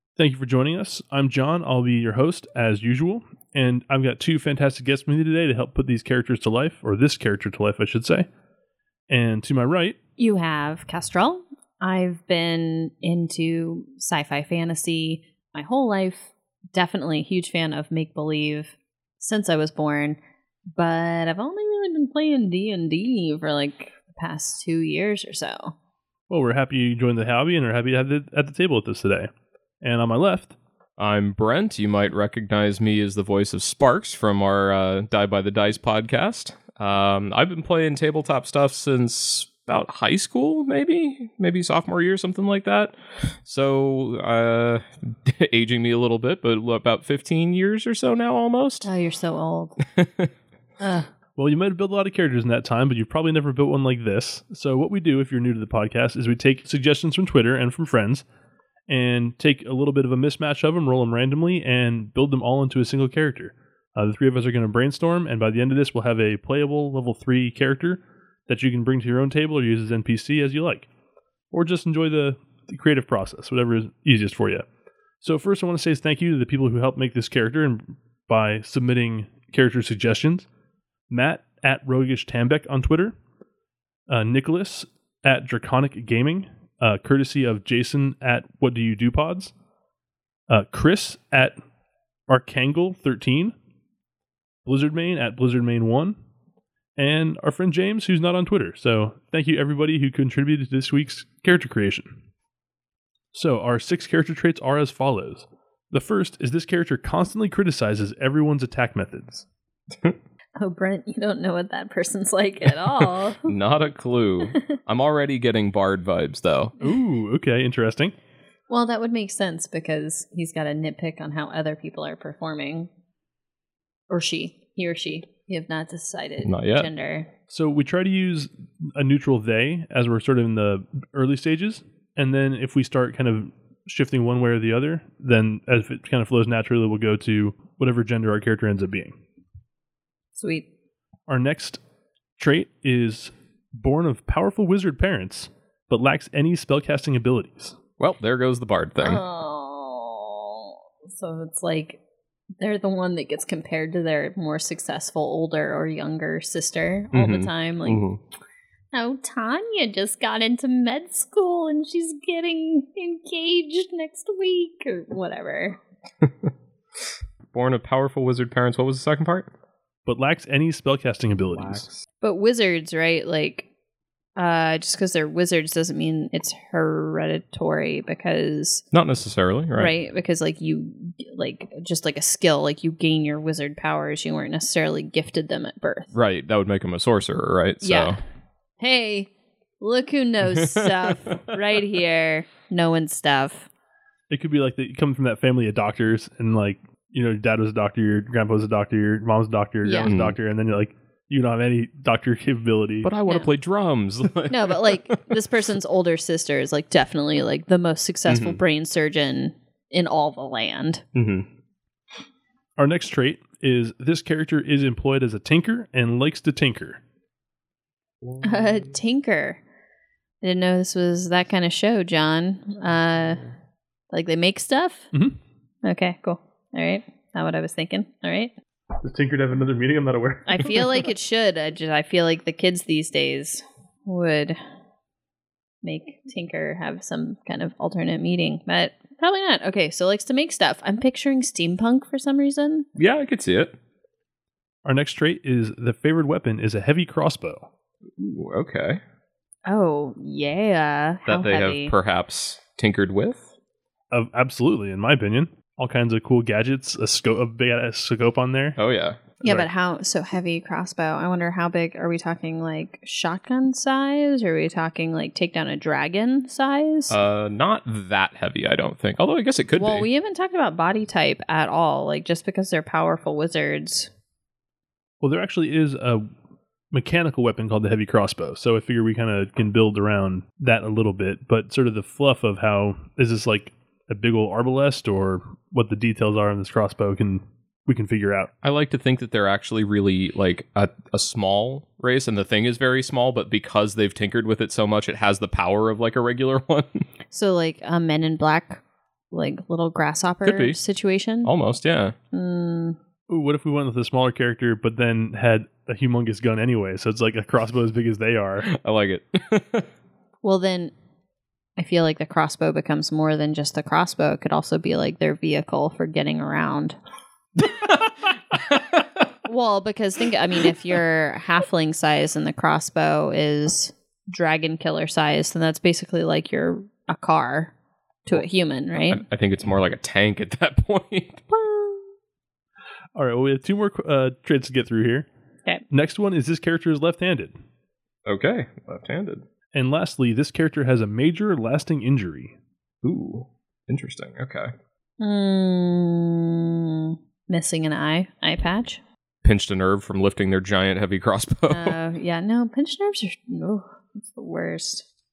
Thank you for joining us. I'm John. I'll be your host as usual. And I've got two fantastic guests with me today to help put these characters to life, or this character to life, I should say. And to my right, You have Castrell. I've been into sci fi fantasy my whole life. Definitely a huge fan of make believe since I was born, but I've only really been playing D and D for like the past two years or so. well, we're happy you joined the hobby and are happy to have it at the table with us today. And on my left, I'm Brent. You might recognize me as the voice of Sparks from our uh, Die by the Dice podcast. Um, I've been playing tabletop stuff since about high school, maybe, maybe sophomore year, something like that. So, uh, aging me a little bit, but about 15 years or so now almost. Oh, you're so old. Ugh. Well, you might have built a lot of characters in that time, but you've probably never built one like this. So, what we do if you're new to the podcast is we take suggestions from Twitter and from friends and take a little bit of a mismatch of them, roll them randomly, and build them all into a single character. Uh, the three of us are going to brainstorm, and by the end of this, we'll have a playable level three character that you can bring to your own table or use as NPC as you like, or just enjoy the, the creative process, whatever is easiest for you. So, first, I want to say thank you to the people who helped make this character and by submitting character suggestions. Matt at Roguish Tambeck on Twitter, uh, Nicholas at Draconic Gaming, uh, courtesy of Jason at What Do You Do Pods, uh, Chris at Arcangle13, Blizzard Main at Blizzard Main 1, and our friend James, who's not on Twitter. So thank you, everybody who contributed to this week's character creation. So, our six character traits are as follows. The first is this character constantly criticizes everyone's attack methods. Oh, Brent, you don't know what that person's like at all. Not a clue. I'm already getting Bard vibes, though. Ooh, okay, interesting. well, that would make sense because he's got a nitpick on how other people are performing. Or she. He or she. You have not decided Not yet. gender. So we try to use a neutral they as we're sort of in the early stages, and then if we start kind of shifting one way or the other, then as it kind of flows naturally, we'll go to whatever gender our character ends up being. Sweet. Our next trait is born of powerful wizard parents, but lacks any spellcasting abilities. Well, there goes the Bard thing. Oh, so it's like they're the one that gets compared to their more successful older or younger sister all Mhm. the time. Like, Mhm. oh, Tanya just got into med school and she's getting engaged next week or whatever. Born of powerful wizard parents. What was the second part? But lacks any spellcasting abilities. But wizards, right? Like, uh, just because they're wizards doesn't mean it's hereditary because Not necessarily, right. because like you like just like a skill like you gain your wizard powers you weren't necessarily gifted them at birth Right, that would make him a sorcerer, right? Yeah. hey look who knows stuff right here knowing stuff It could be like that you come from that family of doctors, and like you know, your dad was a doctor, your grandpa was a doctor, your mom's a doctor, your Yeah. grandma's a Mhm. doctor, and then you're like you don't have any doctor capability. But I want to No. play drums. no but like this person's older sister is like definitely like the most successful Mhm. brain surgeon in all the land Mhm. Our next trait is this character is employed as a tinker and likes to tinker. uh, Mm-hmm. tinker i didn't know this was that kind of show john uh like they make stuff Mhm. Mm-hmm. okay cool all right not what i was thinking all right Does tinkered have another meaning? I'm not aware. I feel like it should. I just I feel like the kids these days would make Tinker have some kind of alternate meeting, but probably not. Okay, so likes to make stuff. I'm picturing steampunk for some reason. yeah, I could see it. Our next trait is the favored weapon is a heavy crossbow. Ooh, okay, Oh yeah, that they have perhaps tinkered with. Of absolutely, in my opinion, all kinds of cool gadgets, a scope, a big ass scope on there. Oh yeah, yeah, Right. but how so heavy crossbow? I wonder how big are we talking? Like shotgun size? Are we talking like take down a dragon size? uh, not that heavy, I don't think. Although I guess it could well, be. we haven't talked about body type at all. Like just because they're powerful wizards, Well, there actually is a mechanical weapon called the heavy crossbow, so I figure we kind of can build around that a little bit. But sort of the fluff of how is this like a big old arbalest or what the details are on this crossbow can we can figure out. I like to think that they're actually really like a, a small race, and the thing is very small, but because they've tinkered with it so much, it has the power of like a regular one. So like a Men in Black, like little Could grasshopper be. Oh. situation. Almost, yeah. Mm, Ooh, what if we went with a smaller character, but then had a humongous gun anyway? So it's like a crossbow as big as they are. I like it. well then, I feel like the crossbow becomes more than just the crossbow. It could also be like their vehicle for getting around. Well, because think I mean, if you're halfling size and the crossbow is dragon killer size, then that's basically like you're a car Oh, to a human, right? I, I think it's more like a tank at that point. All right, well, we have two more uh, traits to get through here. Okay. Next one is this character is left handed. Okay, left-handed. And lastly, this character has a major lasting injury. Ooh, interesting. Okay, Mm, missing an eye, eye patch. pinched a nerve from lifting their giant heavy crossbow. Uh, yeah, no, pinch nerves are no, it's the worst.